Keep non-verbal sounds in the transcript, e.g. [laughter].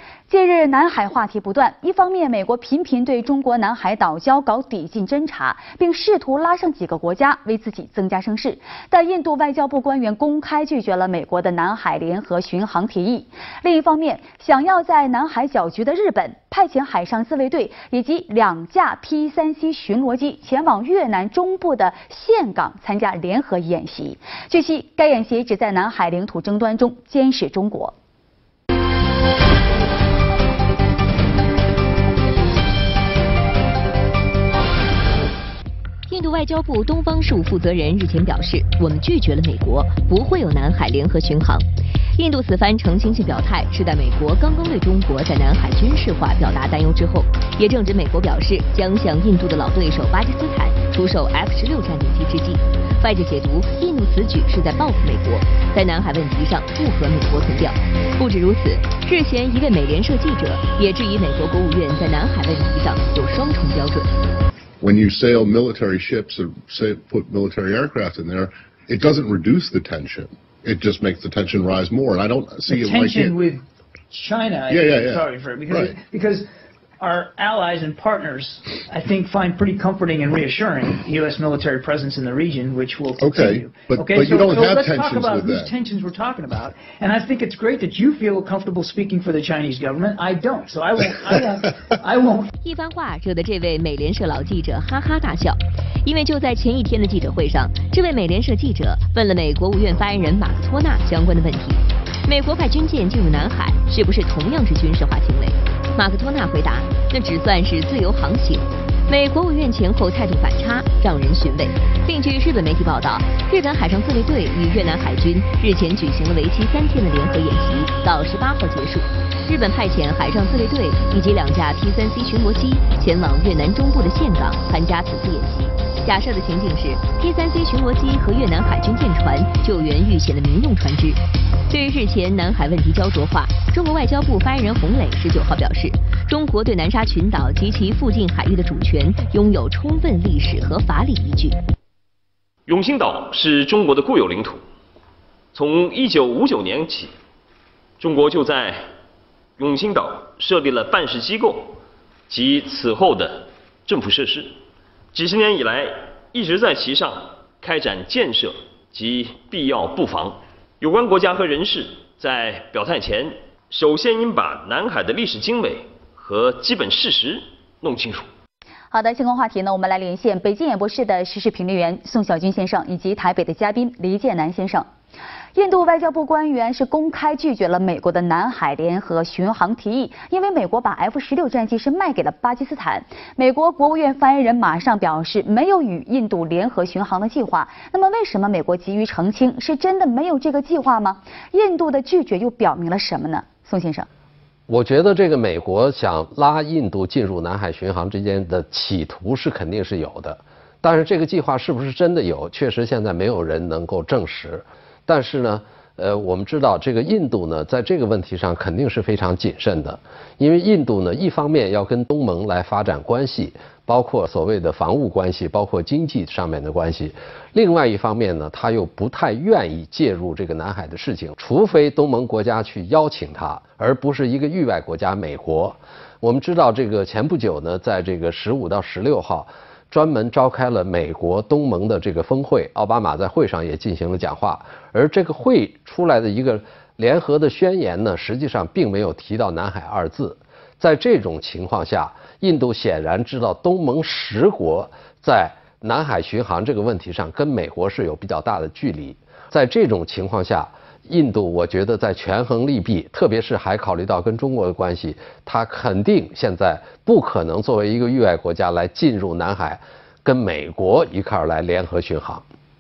近日，南海话题不断。一方面，美国频频对中国南海岛礁搞抵近侦察，并试图拉上几个国家为自己增加声势。但印度外交部官员公开拒绝了美国的南海联合巡航提议。另一方面，想要在南海搅局的日本派遣海上自卫队以及两架 P-3C 巡逻机前往越南中部的岘港参加联合演习。据悉，该演习旨在南海领土争端中监视中国。印度外交部东方事务负责人日前表示，我们拒绝了美国，不会有南海联合巡航。印度此番澄清性表态，是在美国刚刚对中国在南海军事化表达担忧之后，也正值美国表示将向印度的老对手巴基斯坦出售 F 十六战斗机之际。外界解读，印度此举是在报复美国，在南海问题上不和美国同调。不止如此，日前一位美联社记者也质疑美国国务院在南海问题上有双重标准。When you sail military ships or say put military aircraft in there, it doesn't reduce the tension. It just makes the tension rise more. And I don't see the it tension like with China. Yeah, yeah, yeah. Sorry for it because Right. because our allies and partners, I think, find pretty comforting and reassuring U.S. military presence in the region, which will continue. Okay, but, okay, but so, you don't so have let's tensions talk about whose that. tensions we're talking about. And I think it's great that you feel comfortable speaking for the Chinese government. I don't, so I won't. I, [laughs] I won't. 一番话惹得这位美联社老记者哈哈大笑，因为就在前一天的记者会上，这位美联社记者问了美国国务院发言人马克托纳相关的问题：美国派军舰进入南海是不是同样是军事化行为？马克托纳回答：那只算是自由航行。美国务院前后态度反差，让人寻味。另据日本媒体报道，日本海上自卫队与越南海军日前举行了为期三天的联合演习，到十八号结束。日本派遣海上自卫队以及两架 P-3C 巡逻机前往越南中部的岘港参加此次演习。假设的情境是 P-3C 巡逻机和越南海军舰船救援遇险的民用船只。对于日前南海问题焦灼化，中国外交部发言人洪磊十九号表示，中国对南沙群岛及其附近海域的主权拥有充分历史和法理依据。永兴岛是中国的固有领土，从1959年起，中国就在永兴岛设立了办事机构及此后的政府设施，几十年以来一直在其上开展建设及必要布防。有关国家和人士在表态前，首先应把南海的历史经纬和基本事实弄清楚。好的，相关话题呢，我们来连线北京演播室的时事评论员宋小军先生以及台北的嘉宾黎建南先生。印度外交部官员是公开拒绝了美国的南海联合巡航提议，因为美国把 F 十六战机是卖给了巴基斯坦。美国国务院发言人马上表示没有与印度联合巡航的计划。那么为什么美国急于澄清？是真的没有这个计划吗？印度的拒绝又表明了什么呢？宋先生。我觉得这个美国想拉印度进入南海巡航之间的企图是肯定是有的，但是这个计划是不是真的有，确实现在没有人能够证实。但是呢，呃，我们知道这个印度呢，在这个问题上肯定是非常谨慎的，因为印度呢，一方面要跟东盟来发展关系，包括所谓的防务关系，包括经济上面的关系；另外一方面呢，他又不太愿意介入这个南海的事情，除非东盟国家去邀请他，而不是一个域外国家美国。我们知道，这个前不久呢，在这个十五到十六号。专门召开了美国东盟的这个峰会，奥巴马在会上也进行了讲话，而这个会出来的一个联合的宣言呢，实际上并没有提到南海二字。在这种情况下，印度显然知道东盟十国在南海巡航这个问题上跟美国是有比较大的距离。在这种情况下，印度我觉得在权衡利弊，特别是还考虑到跟中国的关系，它肯定现在不可能作为一个域外国家来进入南海，跟美国一块儿来联合巡航。